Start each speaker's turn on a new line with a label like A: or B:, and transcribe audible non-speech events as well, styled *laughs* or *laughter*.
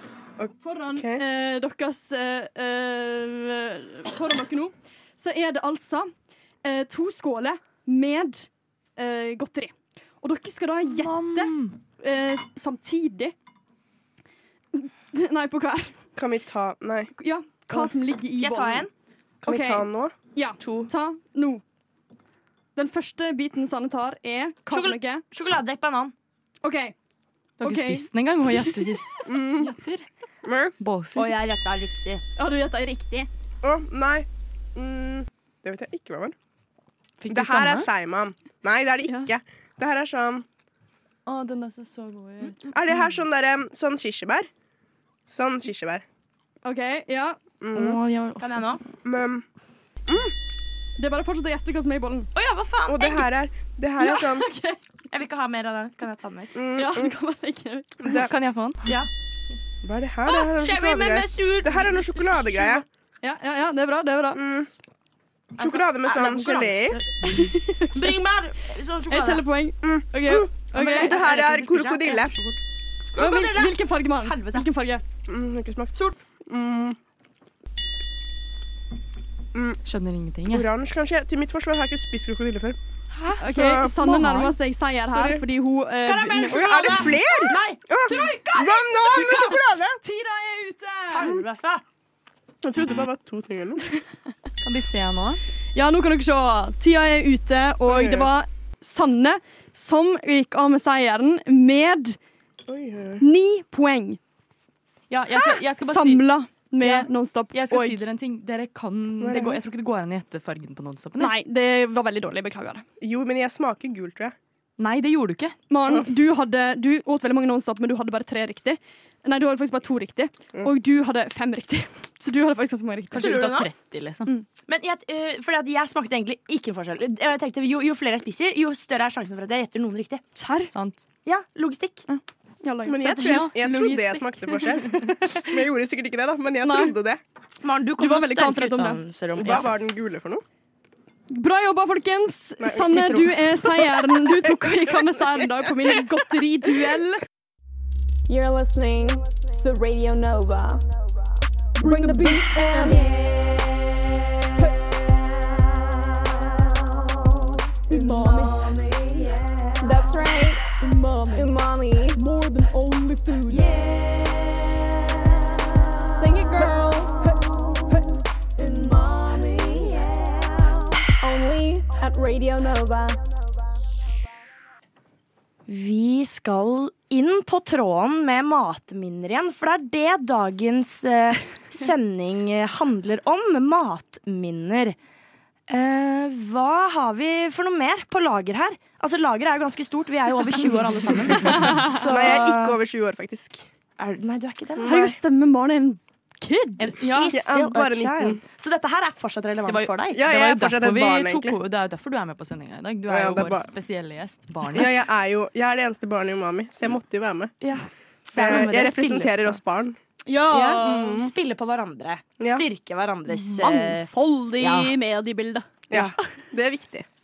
A: Ok.
B: foran eh, deres eh, eh, Foran dere nå, så er det altså eh, to skåler med eh, godteri. Og dere skal da gjette
C: Mann.
B: eh, samtidig Nei, på hver.
A: Kan vi ta Nei.
B: Ja, hva som ligger i
D: Skal jeg ta
B: bollen.
D: en?
A: Kan
B: Ok.
A: vi ta nå?
B: Ja.
A: To.
B: Ta nå. Den første biten Sanne tar, er hva for
D: Sjokol-
B: noe?
D: Sjokoladedekk banan.
B: OK.
C: Du har ikke
B: Ok.
C: spist den engang. Hun gjetter.
A: Mm. Mørk.
C: Bolser.
D: Og jeg gjetta riktig.
B: Har du gjetta riktig?
D: Riktig.
A: Å, nei. Mm. Det vet jeg ikke hva var.
C: Fikk
A: Det
C: du
A: her er
C: samme?
A: Seiman. Nei, det er det ikke. Det her er sånn
C: Å, den der ser så god ut.
A: Er det her sånn derre Sånn kirsebær? Sånn kirsebær.
B: OK, ja.
A: Mm.
C: Å, jeg vil
D: Kan
C: også.
D: jeg nå?
A: Men,
B: Det er bare å fortsette å gjette hva som er i bollen.
D: Å ja, hva faen?
A: og det her er Det her er sånn
D: Jeg vil ikke ha mer av den. Kan jeg ta den vekk?
A: mm,
B: Ja,
A: mm,
B: det kan man legge ut.
A: det,
C: Kan jeg få den?
D: Ja.
A: Hva er det her? Det her er noe
D: Sherry med
A: sjokoladegreier.
D: mesur.
A: Det her er noe sjokoladegreie.
B: Ja, ja, ja, det er bra. det er bra.
A: Mm. Sjokolade med sånn gelé i.
D: *laughs* Bring mer sånn
B: Jeg
D: sjokolade.
B: teller poeng. OK.
A: Og
B: ok.
A: det her er krokodille.
B: Og hvil- Hvilken farge, Maren?
D: Helvete.
B: Hvilken farge?
A: Mm, har ikke smakt.
D: Sort.
A: Mm,
C: Skjønner ingenting. Jeg.
A: Oransje, kanskje. Til mitt forsvar har jeg ikke spist krokodille før.
B: Ok,
A: Så-
B: Sanne nærmer seg seier her
A: Sorry.
B: fordi hun eh,
A: Oi, Er det fler?
D: Nei!
A: Troika! Banan med sjokolade!
B: Tida er ute!
D: Helvete.
A: Jeg trodde det bare var to ting eller noe.
C: Kan de se nå?
B: Ja, nå kan dere se. Tida er ute, og det var Sanne som gikk av med seieren med
A: Oi, oi, oi.
B: ni poeng
C: Ja, jeg skal, jeg skal bare si
B: samla med
C: Ja.
B: Nonstop.
C: Jeg skal
B: og
C: si dere en ting. Dere kan,
A: er
C: det
A: det
C: går, jeg tror ikke det går an å gjette fargen på nonstopen.
B: Nei, det var veldig dårlig. Beklager.
A: Jo, men jeg smaker gul, tror jeg.
C: Nei, det gjorde du ikke.
B: Maren, du, hadde, du åt veldig mange Nonstop, men du hadde bare tre riktig. Nei, du hadde faktisk bare to riktig, og du hadde fem riktig. *laughs* Så du hadde faktisk ganske mange riktig.
C: Kanskje
D: Tror
C: ut
D: du
C: av
D: nå?
C: 30, liksom.
D: Men jeg, eh, fordi at jeg smakte egentlig ikke en forskjell. Jeg tenkte, jo, jo flere jeg spiser, jo større er sjansen for at jeg gjetter noen riktig.
B: Serr?
C: Sant.
D: Ja, logistikk.
B: Ja, la-
A: Men jeg, tror jeg, jeg trodde jeg smakte forskjell. Men jeg gjorde sikkert ikke det, da. Men jeg
B: Nei.
A: trodde det.
D: Maren, du,
B: var veldig confident om det.
A: Hva var den gule for noe?
B: Bra jobba, folkens!
A: Nei,
B: Sanne,
A: sikker
B: du er seieren. Du tok og gikk av med seieren i dag på min godteriduell.
E: You're listening to Radio Nova. Bring the beat and umami. That's right, umami. Umami. More than only food. Yeah. Sing it, girls. Radio Nova.
D: Vi skal inn på tråden med matminner igjen, for det er det dagens eh,
A: *laughs*
D: sending eh, handler om. Matminner. Eh, hva har vi for noe mer på lager her? Altså, Lageret er jo ganske stort. Vi er jo over 20 år alle
A: *laughs*
D: sammen. Så-
A: Nei, jeg er ikke over 20 år, faktisk.
D: Er- Nei, du er ikke det. nei.
B: Herregud, stemmen barn er en
D: Kid!
C: Ja,
D: She's
A: jeg er
D: still a
A: bare
D: child.
A: 19.
D: Så dette her er fortsatt relevant
C: Det var jo-
D: for deg?
A: Ja,
C: det,
A: jeg
C: var
A: er
C: jo
A: fortsatt
C: derfor
A: et
C: vi
A: barn,
C: tok,
A: egentlig.
C: det er jo derfor du er med på sendinga i dag. Du
A: Ja,
C: er
A: ja,
C: jo
A: det er
C: vår
A: bare-
C: spesielle gjest.
A: Ja,
C: Barnet.
A: jeg er jo jeg er det eneste barnet i Umami, så jeg måtte jo være med.
D: Ja.
A: For
D: Ja, men det
A: jeg, jeg
D: spiller
A: representerer
D: på.
A: oss barn.
D: Ja. Mm. Spille på hverandre.
A: Ja.
D: Styrke hverandres eh,
B: mangfoldig
D: ja.
B: mediebilde.
A: Ja, Det er viktig.